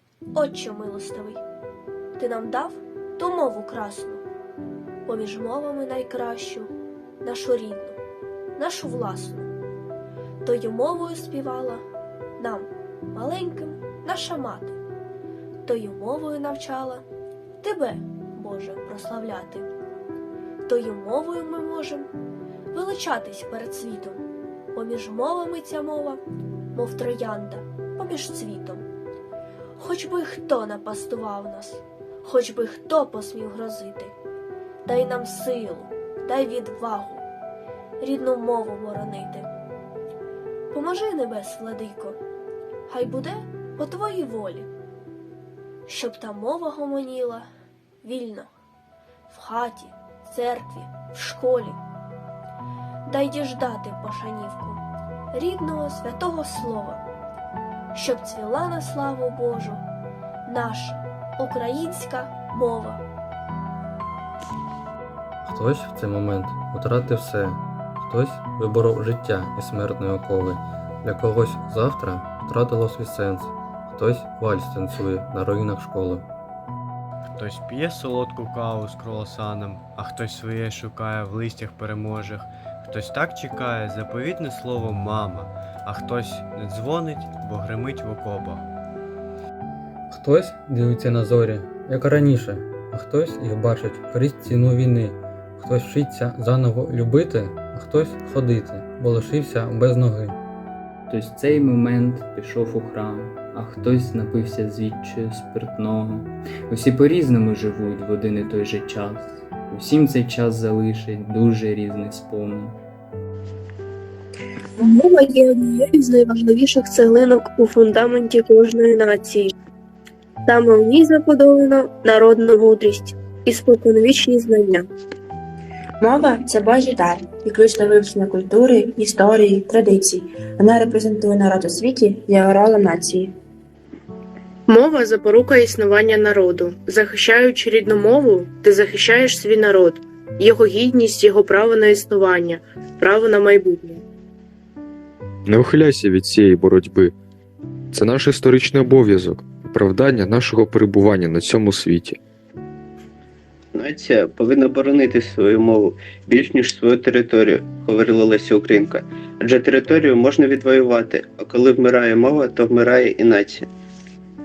Отче милостивий, ти нам дав ту мову красну, поміж мовами найкращу, нашу рідну, нашу власну. Тою мовою співала нам, маленьким, наша мати, тою мовою навчала тебе, Боже, прославляти. Тою мовою ми можемо величатись перед світом, поміж мовами ця мова, мов троянда, поміж цвітом. Хоч би хто напастував нас, хоч би хто посмів грозити, дай нам силу, дай відвагу, рідну мову боронити. Поможи небес, владико, хай буде по твоїй волі, щоб та мова гомоніла вільно в хаті, в церкві, в школі. Дай діждати пошанівку рідного святого слова, щоб цвіла на славу Божу наша українська мова. Хтось в цей момент втратив все, хтось виборов життя і смертної окови. Для когось завтра втратило свій сенс, хтось вальс танцює на руїнах школи. Хтось п'є солодку каву з круасаном, а хтось своє шукає в листях переможих. Хтось так чекає заповітне слово мама, а хтось не дзвонить, бо гримить в окопах. Хтось дивиться на зорі, як раніше, а хтось їх бачить крізь ціну війни. Хтось вчиться заново любити, а хтось ходити, бо лишився без ноги. Хтось в цей момент пішов у храм, а хтось напився звідчою спиртного. Усі по-різному живуть в один і той же час. Усім цей час залишить дуже різний спомин. Мова є однією з найважливіших цеглинок у фундаменті кожної нації. Саме в ній забудовано народну мудрість і споконвічні знання. Мова це Божий дар і ключ до вивчення культури, історії, традицій. Вона репрезентує народ у світі, є оролом нації. Мова запорука існування народу. Захищаючи рідну мову, ти захищаєш свій народ, його гідність, його право на існування, право на майбутнє. Не ухиляйся від цієї боротьби. Це наш історичний обов'язок, оправдання нашого перебування на цьому світі. Нація повинна боронити свою мову більш ніж свою територію, говорила Леся Українка. Адже територію можна відвоювати, а коли вмирає мова, то вмирає і нація.